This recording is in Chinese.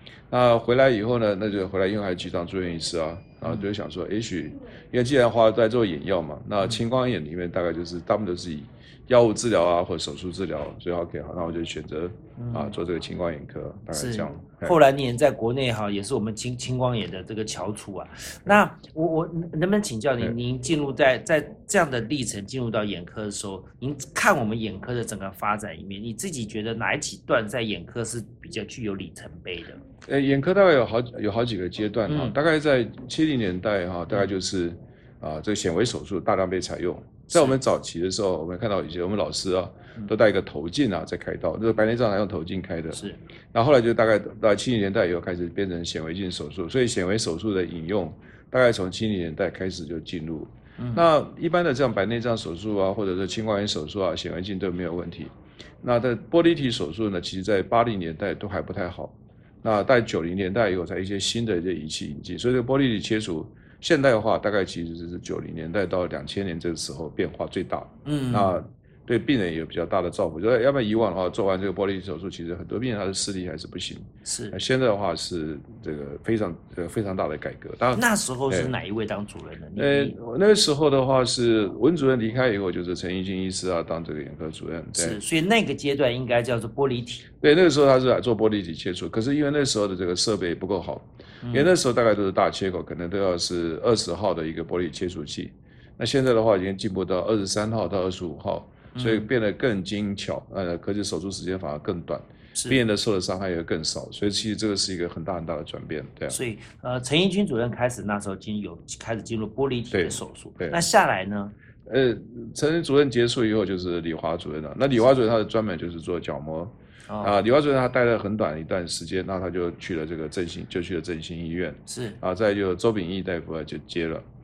那回来以后呢，那就回来，因为还去当住院医师啊，然后就想说，也许因为既然花在做眼药嘛，那青光眼里面大概就是大部分都是以。药物治疗啊，或者手术治疗，最好给好，那我就选择啊做这个青光眼科，大概这样。后来你也在国内哈，也是我们青青光眼的这个翘楚啊。那我我能不能请教您，您进入在在这样的历程进入到眼科的时候，您看我们眼科的整个发展里面，你自己觉得哪几段在眼科是比较具有里程碑的？呃，眼科大概有好有好几个阶段哈，大概在七零年代哈，大概就是啊这个显微手术大量被采用。在我们早期的时候，我们看到以前我们老师啊，都戴一个头镜啊在开刀，那个白内障还用头镜开的。是。那后来就大概到七零年代以后开始变成显微镜手术，所以显微手术的引用大概从七零年代开始就进入。那一般的这样白内障手术啊，或者是青光眼手术啊，显微镜都没有问题。那在玻璃体手术呢，其实在八零年代都还不太好。那在九零年代以后才一些新的一些仪器引进，所以这个玻璃体切除。现代化大概其实是九零年代到两千年这个时候变化最大。嗯，那。对病人也有比较大的照顾，就是要不然以往的话，做完这个玻璃手术，其实很多病人他的视力还是不行。是，现在的话是这个非常呃非常大的改革。当然那时候是哪一位当主任的？呃，那个时候的话是文主任离开以后，就是陈义金医师啊当这个眼科主任。是，所以那个阶段应该叫做玻璃体。对，那个时候他是来做玻璃体切除，可是因为那时候的这个设备不够好，因为那时候大概都是大切口，可能都要是二十号的一个玻璃切除器。那现在的话已经进步到二十三号到二十五号。所以变得更精巧，呃，可是手术时间反而更短。病人的受的伤害也会更少，所以其实这个是一个很大很大的转变，对。所以呃，陈义军主任开始那时候经有开始进入玻璃体的手术，对。那下来呢？呃，陈主任结束以后就是李华主任了。那李华主任他的专门就是做角膜啊。李华主任他待了很短一段时间，那他就去了这个振兴，就去了振兴医院。是啊，再就周秉义大夫啊就接了。